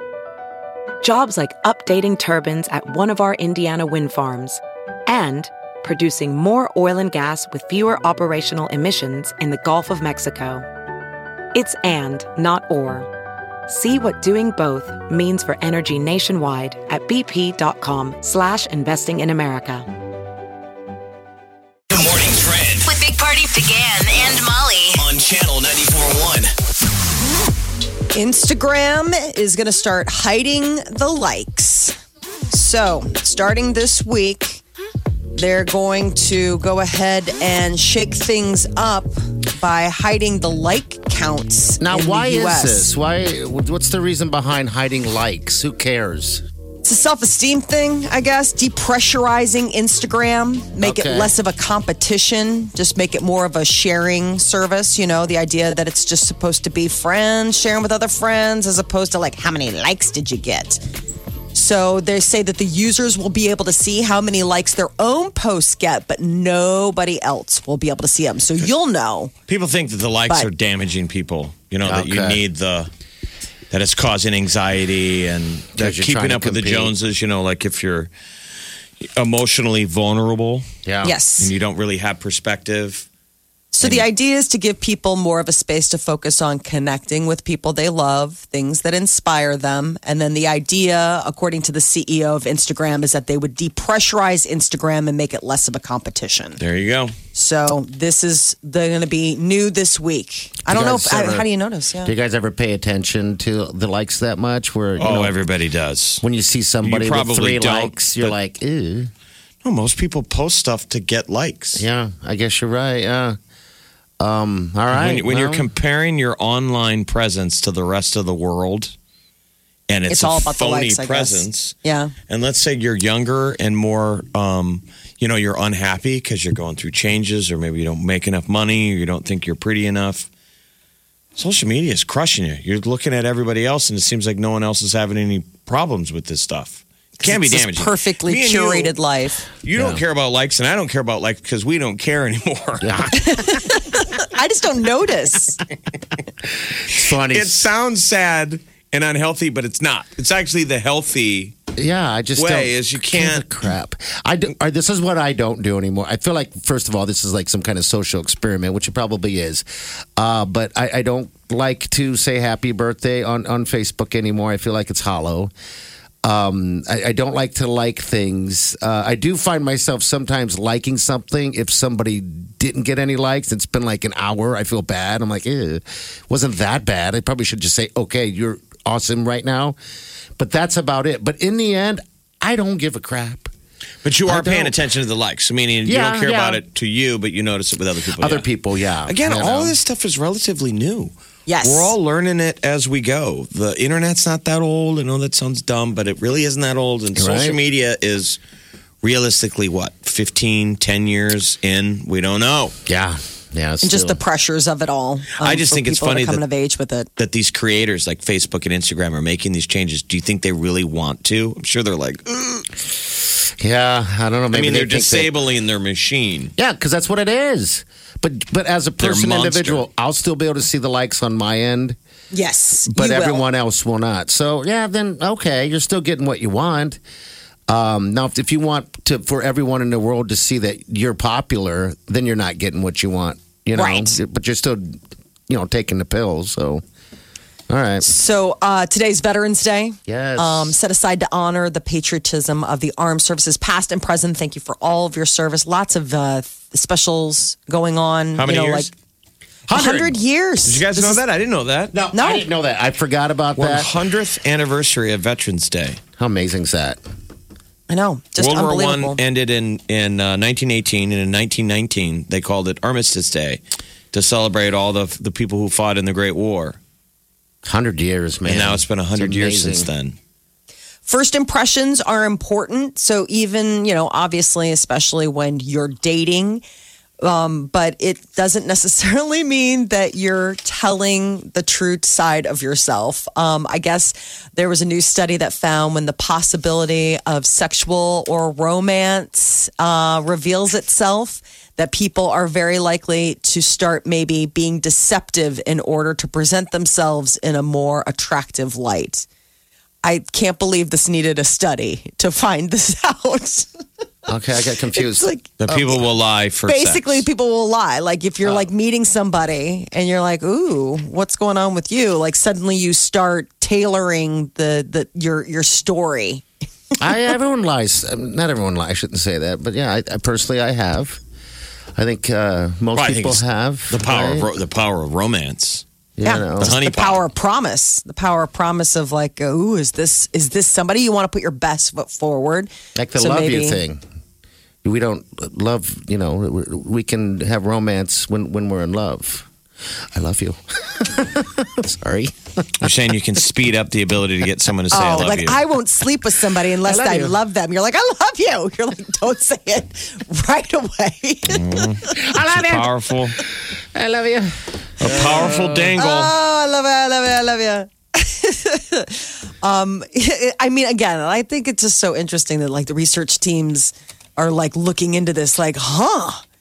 Jobs like updating turbines at one of our Indiana wind farms and producing more oil and gas with fewer operational emissions in the Gulf of Mexico. It's and, not or. See what doing both means for energy nationwide at bp.com slash investing in America. The morning trend with Big Party began and Molly. on channel 94.1. Instagram is going to start hiding the likes. So, starting this week, they're going to go ahead and shake things up by hiding the like counts. Now, in the why is US. this? Why? What's the reason behind hiding likes? Who cares? It's a self esteem thing, I guess. Depressurizing Instagram, make Okay. it less of a competition, just make it more of a sharing service. You know, the idea that it's just supposed to be friends sharing with other friends as opposed to like, how many likes did you get? So they say that the users will be able to see how many likes their own posts get, but nobody else will be able to see them. So you'll know. People think that the likes But- are damaging people. You know that you Okay. need the that it's causing anxiety and they're 'Cause you're trying keeping to up with the compete. Joneses. You know, like if you're emotionally vulnerable Yeah. Yes. and you don't really have perspective. So the idea is to give people more of a space to focus on connecting with people they love, things that inspire them. And then the idea, according to the CEO of Instagram, is that they would depressurize Instagram and make it less of a competition. There you go. So this is they're going to be new this week. I don't know. guys If, I, ever- how do you notice? Yeah. Do you guys ever pay attention to the likes that much? Where you Oh, know, everybody does. when you see somebody with probably three don't, likes, you're but- like, ew. No, most people post stuff to get likes. Yeah, I guess you're right. Yeah. Um. All right. When, when you're well, comparing your online presence to the rest of the world, and It's it's, all a about the phony likes, I guess. presence. Yeah. And let's say you're younger and more, um, you know, you're unhappy because you're going through changes, or maybe you don't make enough money, or you don't think you're pretty enough. Social media is crushing you. You're looking at everybody else, and it seems like no one else is having any problems with this stuff. It can be It's this damaging. Perfectly Me and you- curated life. You don't care about likes, and I don't care about likes because we don't care anymore. I just don't notice. it's funny. it sounds sad and unhealthy, but it's not. It's actually the healthy. Yeah, I just way don't is you give a can't- crap. I do, or this is what I don't do anymore. I feel like first of all, this is like some kind of social experiment, which it probably is. Uh, but I, I don't like to say happy birthday on on Facebook anymore. I feel like it's hollow. Um, I, I don't like to like things. Uh, I do find myself sometimes liking something if somebody didn't get any likes. It's been like an hour. I feel bad. I'm like, ew, wasn't that bad. I probably should just say, okay, you're awesome right now. But that's about it. But in the end, I don't give a crap. But you I are paying don't. attention to the likes, meaning you Yeah, don't care yeah. about it to you, but you notice it with other people. Other yeah. people, yeah. Again, You all know? this stuff is relatively new. Yes. We're all learning it as we go. The internet's not that old. I know that sounds dumb, but it really isn't that old. And Right. social media is realistically what, 15, 10 years in? We don't know. yeah, yeah. and just still. the pressures of it all. um, I just for think it's people that funny are coming that- of age with it. That these creators like Facebook and Instagram are making these changes. Do you think they really want to? I'm sure they're like, yeah. I don't know. I Maybe mean, they they're think that- disabling their machine. Yeah, because that's what it is. But but as a They're person, monster. individual, I'll still be able to see the likes on my end, Yes, but you will. everyone else will not. So yeah, then okay, you're still getting what you want. Um, now, if, if you want to for everyone in the world to see that you're popular, then you're not getting what you want. You know, Right. but you're still, you know, taking the pills. So, all right. So uh, today's Veterans Day. Yes. Um, set aside to honor the patriotism of the armed services, past and present. Thank you for all of your service. Lots of uh, specials going on. How many you know, years? Like 100 years. Did you guys know that? I didn't know that. No, No. I didn't know that. I forgot about that. 100th anniversary of Veterans Day. How amazing is that? I know. Just World War unbelievable. One ended in in uh, 1918, and in 1919 they called it Armistice Day to celebrate all the the people who fought in the Great War. Hundred years, man. And now it's been 100 years since amazing. then. First impressions are important. So even, you know, obviously, especially when you're dating, Um, but it doesn't necessarily mean that you're telling the true side of yourself. Um, I guess there was a new study that found when the possibility of sexual or romance uh, reveals itself, that people are very likely to start maybe being deceptive in order to present themselves in a more attractive light. I can't believe this needed a study to find this out. Okay, I got confused. it's like The people will lie for Oh. basically sex. people will lie. Like if you're Oh. like meeting somebody and you're like, "Ooh, what's going on with you?" Like suddenly you start tailoring the the your your story. I, everyone lies. Um, Not everyone lies. I shouldn't say that, but yeah, I, I personally I have. I think uh, most Well, I think people it's have the power right? of ro- Uh-huh. the power of romance. You know. The just honey the power of promise. The power of promise of like, "Ooh, is this is this somebody you want to put your best foot forward?" like the So love maybe- you thing. We don't love, you know. we- We can have romance when when we're in love. I love you. Sorry. You're saying you can speed up the ability to get someone to say I Oh, love like you. I won't sleep with somebody unless love I, you. love them. You're like, I love you. You're like, don't say it right away. powerful. I love you. A powerful dangle. Oh, I love it. I love it. I love you. um, I mean, again, I think it's just so interesting that like the research teams are like looking into this, like, huh,